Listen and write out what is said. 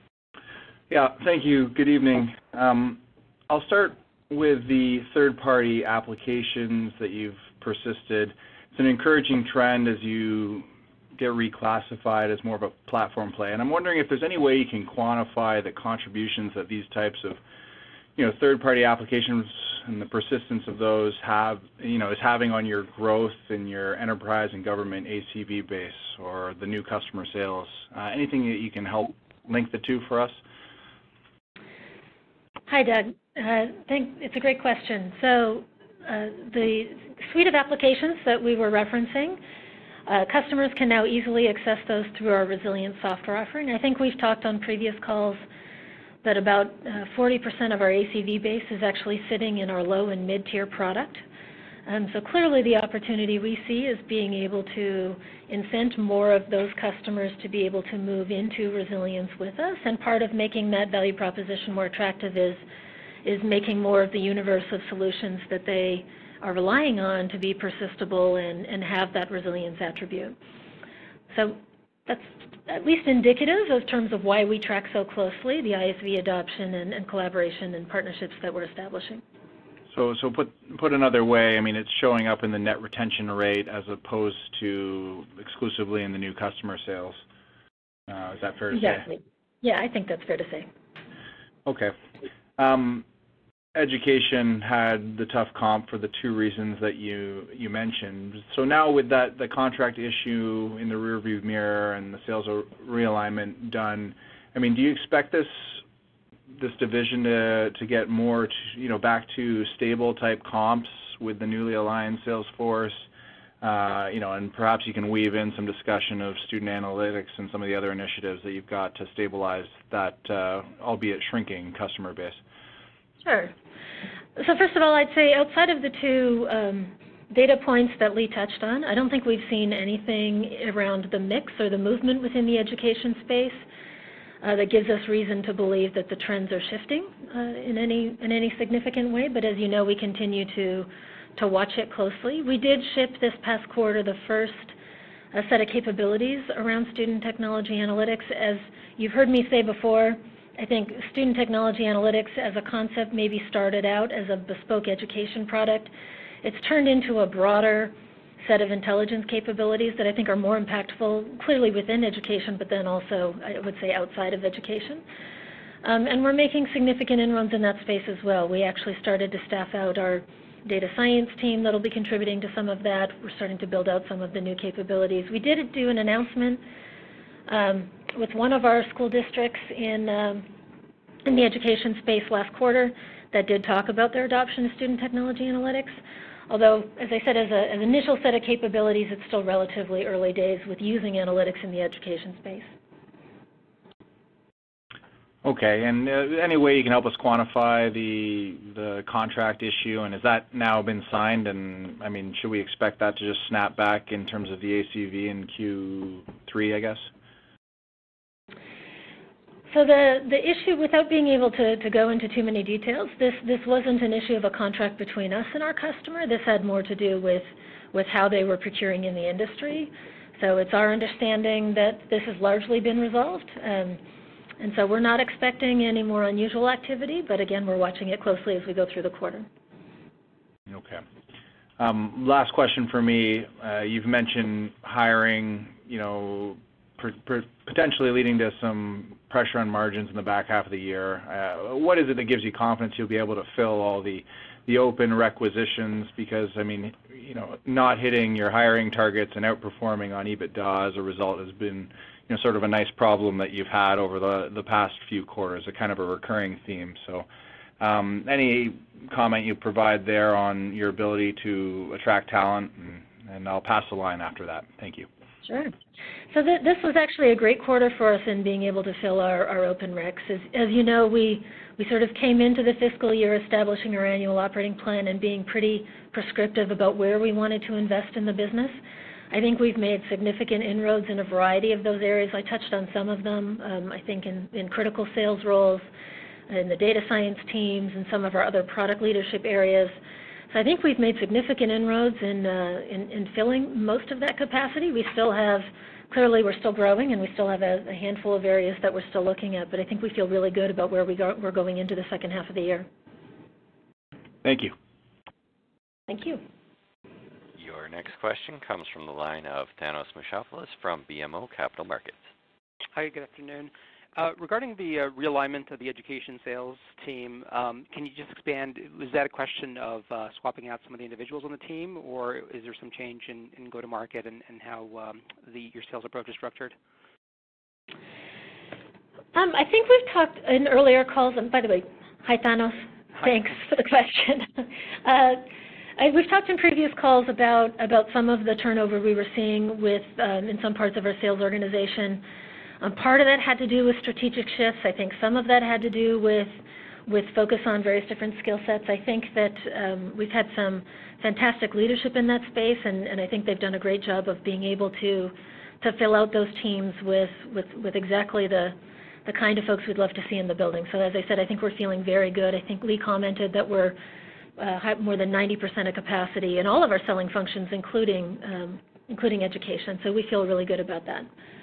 Yeah, thank you. Good evening. Um, I'll start with the third-party applications that you've persisted. It's an encouraging trend as you get reclassified as more of a platform play. And I'm wondering if there's any way you can quantify the contributions that these types of you know, third-party applications and the persistence of those have, you know, is having on your growth in your enterprise and government ACV base or the new customer sales. Uh, anything that you can help link the two for us? Hi, Doug. Uh, think it's a great question. So uh, the suite of applications that we were referencing uh, customers can now easily access those through our resilient software offering. I think we've talked on previous calls that about 40% uh, of our ACV base is actually sitting in our low and mid-tier product. Um, so clearly the opportunity we see is being able to incent more of those customers to be able to move into resilience with us. And part of making that value proposition more attractive is, is making more of the universe of solutions that they are relying on to be persistible and, and have that resilience attribute. So that's at least indicative of terms of why we track so closely the ISV adoption and, and collaboration and partnerships that we're establishing. So, so put put another way, I mean, it's showing up in the net retention rate as opposed to exclusively in the new customer sales. Uh, is that fair to exactly. say? Yeah, I think that's fair to say. Okay. Um, education had the tough comp for the two reasons that you you mentioned. So now with that the contract issue in the rearview mirror and the sales realignment done, I mean, do you expect this this division to to get more to, you know back to stable type comps with the newly aligned sales force? Uh, you know, and perhaps you can weave in some discussion of student analytics and some of the other initiatives that you've got to stabilize that, uh, albeit shrinking, customer base. Sure. So first of all, I'd say outside of the two um, data points that Lee touched on, I don't think we've seen anything around the mix or the movement within the education space uh, that gives us reason to believe that the trends are shifting uh, in any in any significant way. But as you know, we continue to to watch it closely. We did ship this past quarter the first uh, set of capabilities around student technology analytics. As you've heard me say before, I think student technology analytics as a concept maybe started out as a bespoke education product. It's turned into a broader set of intelligence capabilities that I think are more impactful, clearly within education, but then also, I would say, outside of education. Um, and we're making significant inroads in that space as well. We actually started to staff out our data science team that'll be contributing to some of that. We're starting to build out some of the new capabilities. We did do an announcement um, with one of our school districts in, um, in the education space last quarter that did talk about their adoption of student technology analytics. Although, as I said, as an initial set of capabilities, it's still relatively early days with using analytics in the education space. Okay, and uh, any way you can help us quantify the the contract issue, and has that now been signed? And I mean, should we expect that to just snap back in terms of the ACV in Q3, I guess? So the, the issue, without being able to, to go into too many details, this, this wasn't an issue of a contract between us and our customer. This had more to do with, with how they were procuring in the industry. So it's our understanding that this has largely been resolved. Um, and so we're not expecting any more unusual activity, but again, we're watching it closely as we go through the quarter. Okay. Um, last question for me. Uh, you've mentioned hiring, you know, potentially leading to some pressure on margins in the back half of the year. What is it that gives you confidence you'll be able to fill all the the open requisitions? Because, I mean, you know, not hitting your hiring targets and outperforming on EBITDA as a result has been, you know, sort of a nice problem that you've had over the the past few quarters, a kind of a recurring theme. So um any comment you'd provide there on your ability to attract talent? And I'll pass the line after that. Thank you. Sure. So this was actually a great quarter for us in being able to fill our open recs. As you know, we we sort of came into the fiscal year establishing our annual operating plan and being pretty prescriptive about where we wanted to invest in the business. I think we've made significant inroads in a variety of those areas. I touched on some of them, um, I think in, in critical sales roles, in the data science teams, and some of our other product leadership areas. I think we've made significant inroads uh, in filling most of that capacity. We still have. Clearly, we're still growing, and we still have a handful of areas that we're still looking at, but I think we feel really good about where we're going into the second half of the year. Thank you. Thank you. Your next question comes from the line of Thanos Moschopoulos from BMO Capital Markets. Hi, good afternoon. Uh, regarding the uh, realignment of the education sales team, um, can you just expand? Was that a question of uh, swapping out some of the individuals on the team, or is there some change in go-to-market and how um, your sales approach is structured? Um, I think we've talked in earlier calls. And by the way, hi, Thanos. Hi. Thanks for the question. We've talked in previous calls about some of the turnover we were seeing with in some parts of our sales organization. Um, part of that had to do with strategic shifts. I think some of that had to do with with focus on various different skill sets. I think that um, we've had some fantastic leadership in that space, and I think they've done a great job of being able to to fill out those teams with with exactly the the kind of folks we'd love to see in the building. So as I said, I think we're feeling very good. I think Lee commented that we're uh, have more than 90% of capacity in all of our selling functions, including um, education. So we feel really good about that.